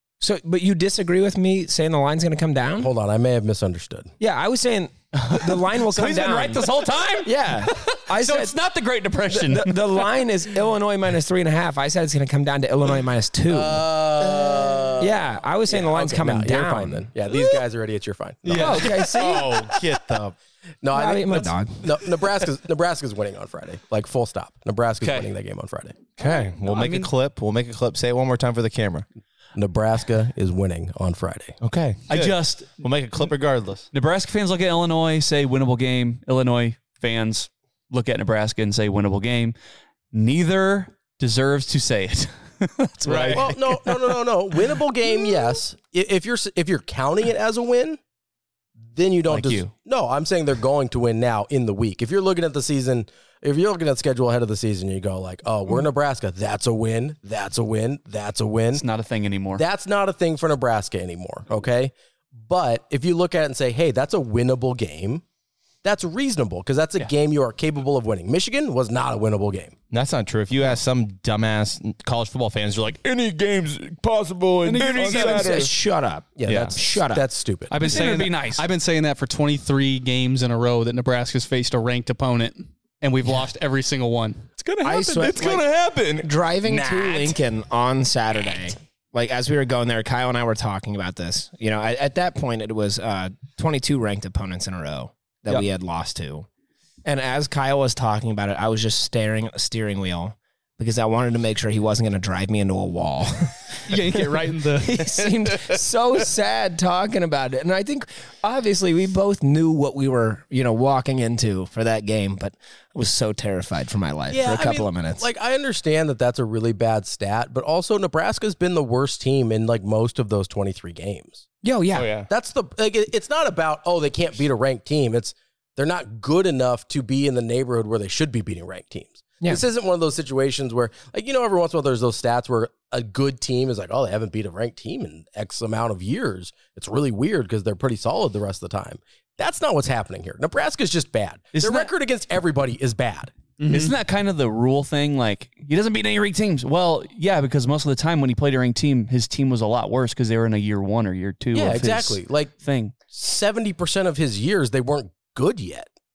So, but you disagree with me saying the line's going to come down? Hold on, I may have misunderstood. Yeah, I was saying the line will So come he's down. been right this whole time? Yeah. I so said- it's not the Great Depression. The, the- the line is Illinois minus three and a half. I said it's going to come down to Illinois minus two. yeah, I was saying the line's Okay, coming no, down. You're fine then. Yeah, these guys are idiots. You're fine. No. Yeah. Oh, okay, see? Oh, get the. No, I Bobby, think my let's- dog. No, Nebraska's Nebraska's winning on Friday. Like full stop. Nebraska's Okay. winning that game on Friday. Okay, we'll make a clip. We'll make a clip. Say it one more time for the camera. Nebraska is winning on Friday. Okay. I Good. just we'll make a clip regardless. Nebraska fans look at Illinois, say winnable game. Illinois fans look at Nebraska and say winnable game. Neither deserves to say it. That's what I Well, think. no, no, no, no, no. Winnable game, yes. I- If you're s- if you're counting it as a win, then you don't. Like you. No, I'm saying they're going to win now in the week. If you're looking at the season, if you're looking at the schedule ahead of the season, you go like, oh, we're Nebraska. That's a win. That's a win. That's a win. It's not a thing anymore. That's not a thing for Nebraska anymore. Okay. But if you look at it and say, hey, that's a winnable game, that's reasonable because that's a game you are capable of winning. Michigan was not a winnable game. That's not true. If you ask some dumbass college football fans, you're like, any game's possible and any, game's game's possible. Shut up. Yeah, that's Shut up. That's stupid. I've been Consider saying to be that, nice. I've been saying that for 23 games in a row that Nebraska's faced a ranked opponent and we've lost every single one. It's gonna I swear, like, happen. driving Nat. to Lincoln on Saturday, like as we were going there, Kyle and I were talking about this. You know, I, at that point, it was uh, 22 ranked opponents in a row that we had lost to. And as Kyle was talking about it, I was just staring at the steering wheel because I wanted to make sure he wasn't going to drive me into a wall. Yank it right in the. he seemed so sad talking about it. And I think obviously we both knew what we were, you know, walking into for that game, but I was so terrified for my life for a I couple mean, of minutes. Like I understand that that's a really bad stat, but also Nebraska's been the worst team in like most of those 23 games. Yo, yeah. That's the like it- it's not about oh they can't beat a ranked team. It's they're not good enough to be in the neighborhood where they should be beating ranked teams. Yeah. This isn't one of those situations where like you know every once in a while there's those stats where a good team is like oh they haven't beat a ranked team in X amount of years. It's really weird because they're pretty solid the rest of the time. That's not what's happening here. Nebraska's just bad. Isn't Their that- record against everybody is bad. Mm-hmm. Isn't that kind of the rule thing? Like he doesn't beat any ranked teams. Well, yeah, because most of the time when he played a ranked team, his team was a lot worse because they were in a year one or year two. Yeah, of his exactly. Like thing. seventy percent of his years they weren't good yet.